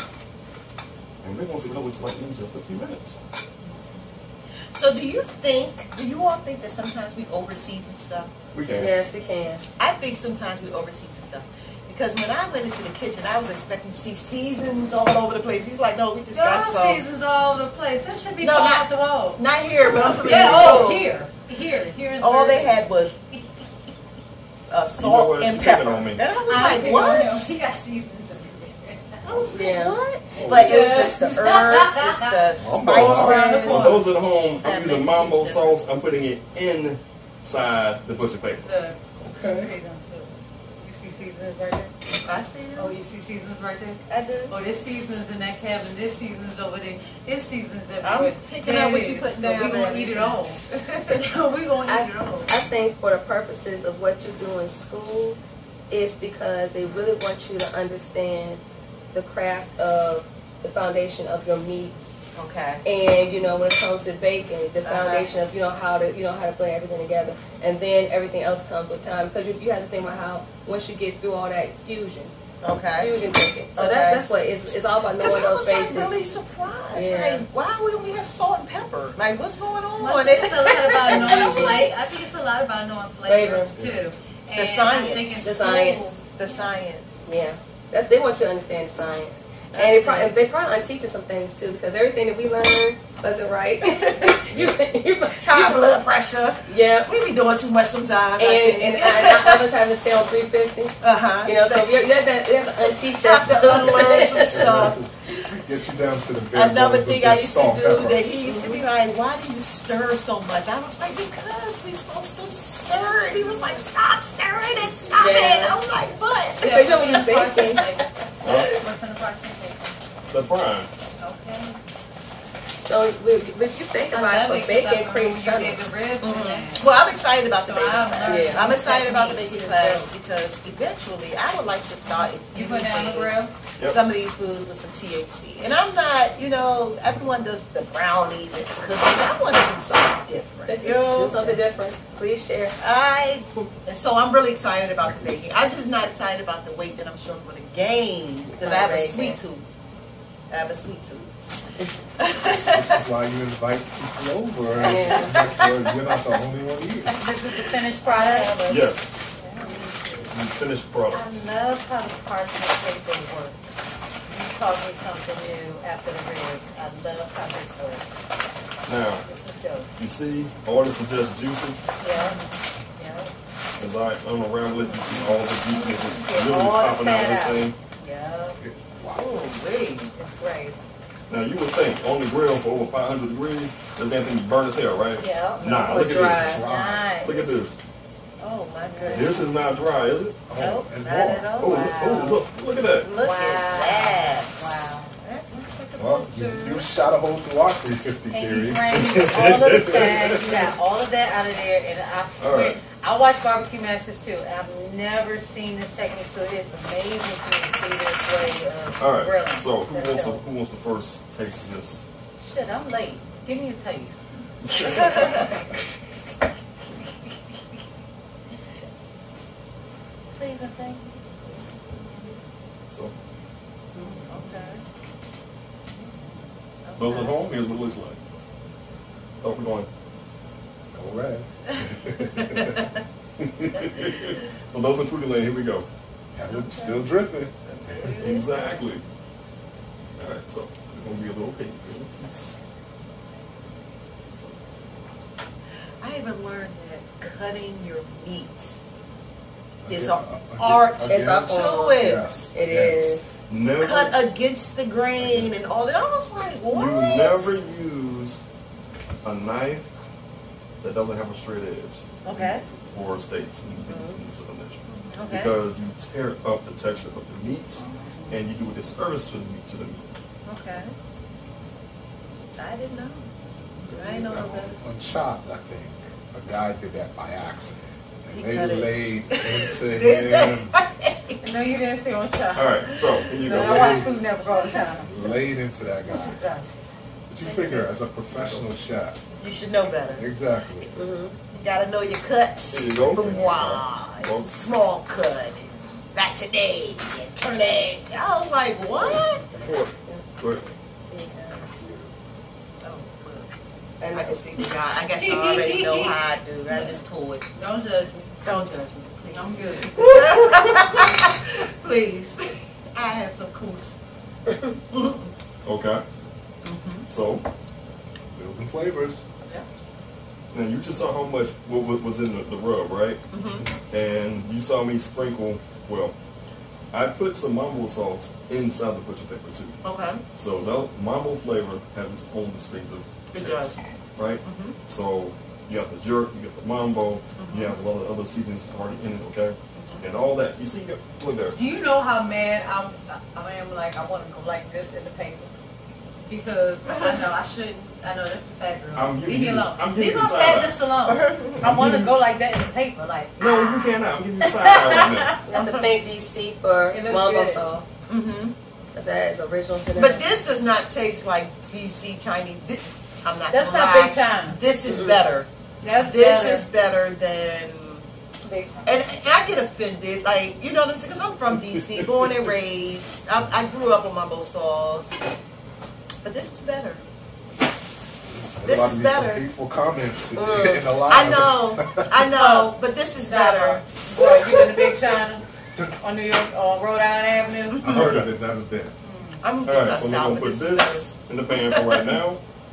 And we're gonna see what it looks like in just a few minutes. So do you think, do you all think that sometimes we over season stuff? We can. Yes, we can. I think sometimes we over season stuff. Because when I went into the kitchen, I was expecting to see seasons all over the place. He's like, no, we just got Y'all some. seasons all over the place. That should be No, no, not- off the wall. Not here, but I'm talking Yeah, about oh, here. Here. Here is All they had was uh, You salt what? and pepper. on me. And I was I like, figured what? him. He got seasons everywhere. I was like, Yeah. what? But it was just the herbs, it's the Mambo. spices. For those at home, I'm using maybe mambo sauce. I'm putting it inside the butcher paper. Look. Okay. See them, look. You see seasons right there? I see Oh, you see seasons right there? I do. Oh, this season's in that cabin. This season's over there. This season's I'm everywhere. picking There up what you putting down. We're gonna eat it all. We're gonna I, eat it all. I think for the purposes of what you do in school, is because they really want you to understand the craft of the foundation of your meats. Okay. And you know, when it comes to baking, the Uh-huh. foundation of you know how to you know how to blend everything together, and then everything else comes with time. Because you, you have to think about how once you get through all that fusion, Okay. fusion cooking. So Okay. that's that's what it's, it's all about Because knowing I those was like basics. really surprised. Yeah. Like, why wouldn't we have salt and pepper? Like, what's going on? I think it's a lot about knowing Flavor. flavor. I think it's a lot about knowing flavors too. And I science. The science. the science. Yeah, that's they want you to understand the science, and That's they probably it. they probably unteach you some things too because everything that we learned wasn't right. you, you, High blood pressure. yeah, We be doing too much sometimes. and and I, I was having to stay on three fifty. uh huh. You know, so you have to, you have to unteach have us. to unlearn some stuff. Get you down to the bare Another thing I used to do pepper. that he used to be like, "Why do you stir so much?" I was like, "Because we supposed to stir." it." He was like, "Stop stirring it, stop Yeah. it." I was like, "But." Because you know when you What's in the baking- parchment? What's in the parchment paper? The prime. Okay. So if if you think about love it, it for 'cause baking cream when sugar. the ribs and Mhm. Well, I'm excited about the So baking I've class. Yeah. I'm excited about the techniques baking as class because eventually I would like to start. You put it on the grill? Yep. some of these foods with some THC. And I'm not, you know, everyone does the brownies and cookies. I want to do something different. Let's you know? do something different. Please share. I so I'm really excited about the baking. I'm just not excited about the weight that I'm sure I'm going to gain because I have a sweet tooth. I have a sweet tooth. This is why you invite people over. Yeah. You're not the only one here. This is the finished product. Yes. Some finished product. I product. love how the parchment paper works. You taught me something new after the ribs. I love how this works. Now, This is dope. you see, all this is just juicy. Yeah. Yeah. As I unravel it, you see all the juiciness just Get literally all the popping out of this thing. Yeah. Oh, wait. It's great. Now, you would think on the grill for over 500 degrees, this damn thing burn as hell, right? Yeah. Nah, Or look at dry. this. Nice. Look at this. Oh, my goodness. This is not dry, is it? Nope, and not more. at all. Oh, oh Wow. oh, look, look at that. Look Wow. at that. Wow. A Well, you, you shot a hole through our 350 And theory. all of the fat. You got all of that out of there. And I swear, right. I watch barbecue masters too. And I've never seen this technique, so it is amazing to me to see this way of All right. grilling. So, who That's wants to, dope. who wants to first taste of this? Shit, I'm late. Give me a taste. Please and thank you. Those at home, here's what it looks like. Oh, we're going. All right. For those in Foodie Land, here we go. Have it still dripping. Exactly. All right, so it's gonna be a little pink. So, I even learned that cutting your meat is Again, an art It's a to it. Yes. It yes. is. never, Cut against the grain and all that. I was like, what? you never use a knife that doesn't have a straight edge Okay. for steaks the Southern Okay. Because you tear up the texture of the meat and you do a disservice to the meat. To the meat. Okay. I didn't know. I didn't know that. On Chopped, I think, a guy did that by accident. He cut they laid into him, No, you didn't see on child. All right, so here you No, go. I watch Food Network all the time. laid into that guy. But you figure, as a professional chef, You should know better. exactly. Mm-hmm. You gotta know your cuts. Here you go. Well- small cut, that's an egg, turn egg. I was like, what? Four. Good. Oh, And I can see the guy. I guess you already know how I do. I just told it. Don't judge me. Don't judge me, please. I'm good. please. I have some couth. Okay. Mm-hmm. So Building flavors. Yeah. Now you just saw how much what, what was in the, the rub, right? Mm-hmm. And you saw me sprinkle. Well, I put some mambo sauce inside the butcher paper too. Okay. So that mambo flavor has its own distinctive It does. right? Mm-hmm. So you have the jerk, you get the mambo, you have a lot of other seasons already in it, okay? And all that. You see, you got- look there. Do you know how mad I'm? I am like I want to go like this in the paper because I know I shouldn't. I know that's the fat girl. I'm Leave me alone. I'm Leave you my fatness alone. I want to go like that in the paper, like No, you can't. I'm giving you side eye right now. You have to thank DC for It mambo good. sauce. Mm-hmm. Because that is original. But this does not taste like DC Chinese. This, I'm not. That's gonna not lie. Big China. This is better. That's This better. is better than. Big China. And, and I get offended, like you know what I'm saying, because I'm from DC, born and raised. I, I grew up on mambo sauce, but this is better. This is to be some better. hateful comments in, Mm. in the live. I know, I know, but this is better. Boy, you in the Big China on New York on Rhode Island Avenue. I heard of it, never been. I'm All right, so we're out, gonna put this is this in the pan for right now.